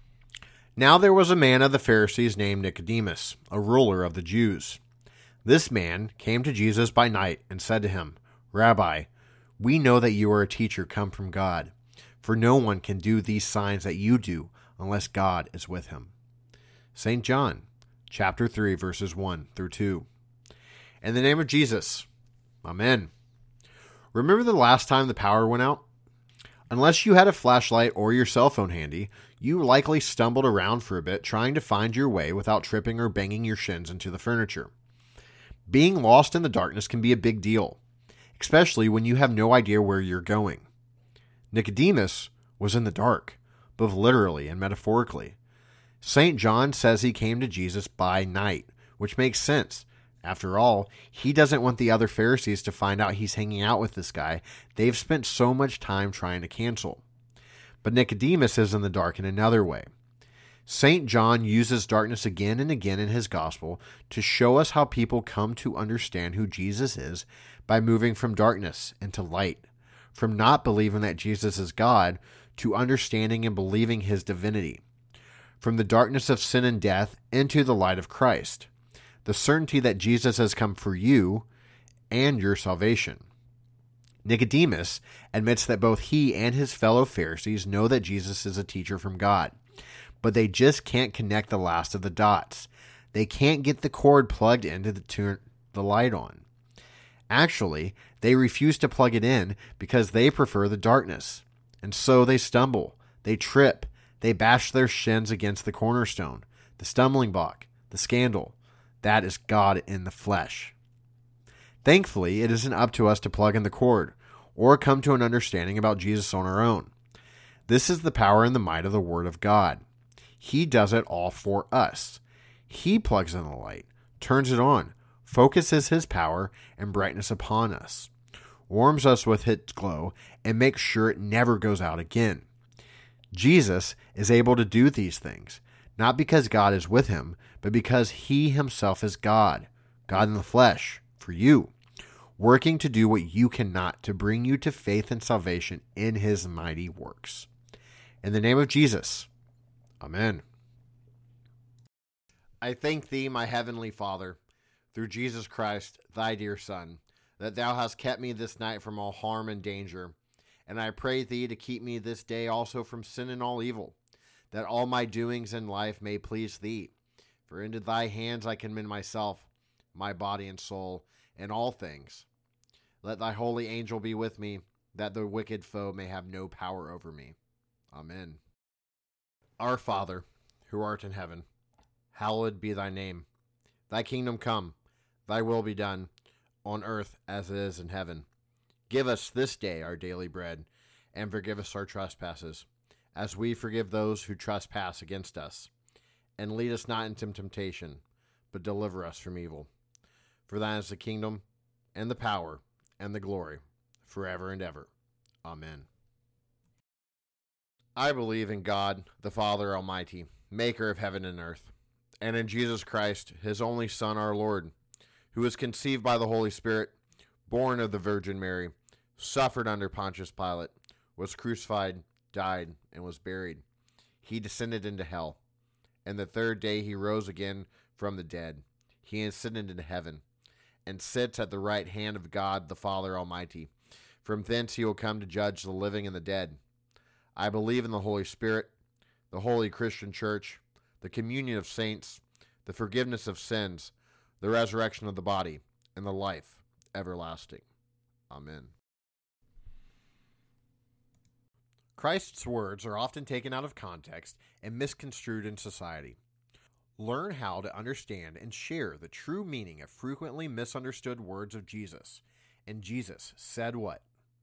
Now there was a man of the Pharisees named Nicodemus, a ruler of the Jews. This man came to Jesus by night and said to him, Rabbi, we know that you are a teacher come from God, for no one can do these signs that you do unless God is with him. St. John, chapter 3, verses 1 through 2. In the name of Jesus, Amen. Remember the last time the power went out? Unless you had a flashlight or your cell phone handy, you likely stumbled around for a bit trying to find your way without tripping or banging your shins into the furniture. Being lost in the darkness can be a big deal, especially when you have no idea where you're going. Nicodemus was in the dark, both literally and metaphorically. St. John says he came to Jesus by night, which makes sense after all, he doesn't want the other Pharisees to find out he's hanging out with this guy they've spent so much time trying to cancel. But Nicodemus is in the dark in another way. St. John uses darkness again and again in his gospel to show us how people come to understand who Jesus is by moving from darkness into light, from not believing that Jesus is God to understanding and believing his divinity, from the darkness of sin and death into the light of Christ the certainty that Jesus has come for you and your salvation. Nicodemus admits that both he and his fellow Pharisees know that Jesus is a teacher from God, but they just can't connect the last of the dots. They can't get the cord plugged into the turn the light on. Actually, they refuse to plug it in because they prefer the darkness. And so they stumble, they trip, they bash their shins against the cornerstone, the stumbling block, the scandal, that is God in the flesh. Thankfully, it isn't up to us to plug in the cord or come to an understanding about Jesus on our own. This is the power and the might of the Word of God. He does it all for us. He plugs in the light, turns it on, focuses His power and brightness upon us, warms us with its glow, and makes sure it never goes out again. Jesus is able to do these things, not because God is with him, but because he himself is God, God in the flesh, for you, working to do what you cannot to bring you to faith and salvation in his mighty works. In the name of Jesus, Amen. I thank thee, my heavenly Father, through Jesus Christ, thy dear Son, that thou hast kept me this night from all harm and danger. And I pray thee to keep me this day also from sin and all evil that all my doings in life may please thee. For into thy hands I commend myself, my body and soul, and all things. Let thy holy angel be with me, that the wicked foe may have no power over me. Amen. Our Father, who art in heaven, hallowed be thy name. Thy kingdom come, thy will be done, on earth as it is in heaven. Give us this day our daily bread, and forgive us our trespasses as we forgive those who trespass against us. And lead us not into temptation, but deliver us from evil. For thine is the kingdom, and the power, and the glory, forever and ever. Amen. I believe in God, the Father Almighty, maker of heaven and earth, and in Jesus Christ, his only Son, our Lord, who was conceived by the Holy Spirit, born of the Virgin Mary, suffered under Pontius Pilate, was crucified died, and was buried. He descended into hell. And the third day he rose again from the dead. He ascended into heaven, and sits at the right hand of God the Father Almighty. From thence he will come to judge the living and the dead. I believe in the Holy Spirit, the holy Christian Church, the communion of saints, the forgiveness of sins, the resurrection of the body, and the life everlasting. Amen. Christ's words are often taken out of context and misconstrued in society. Learn how to understand and share the true meaning of frequently misunderstood words of Jesus. And Jesus said what?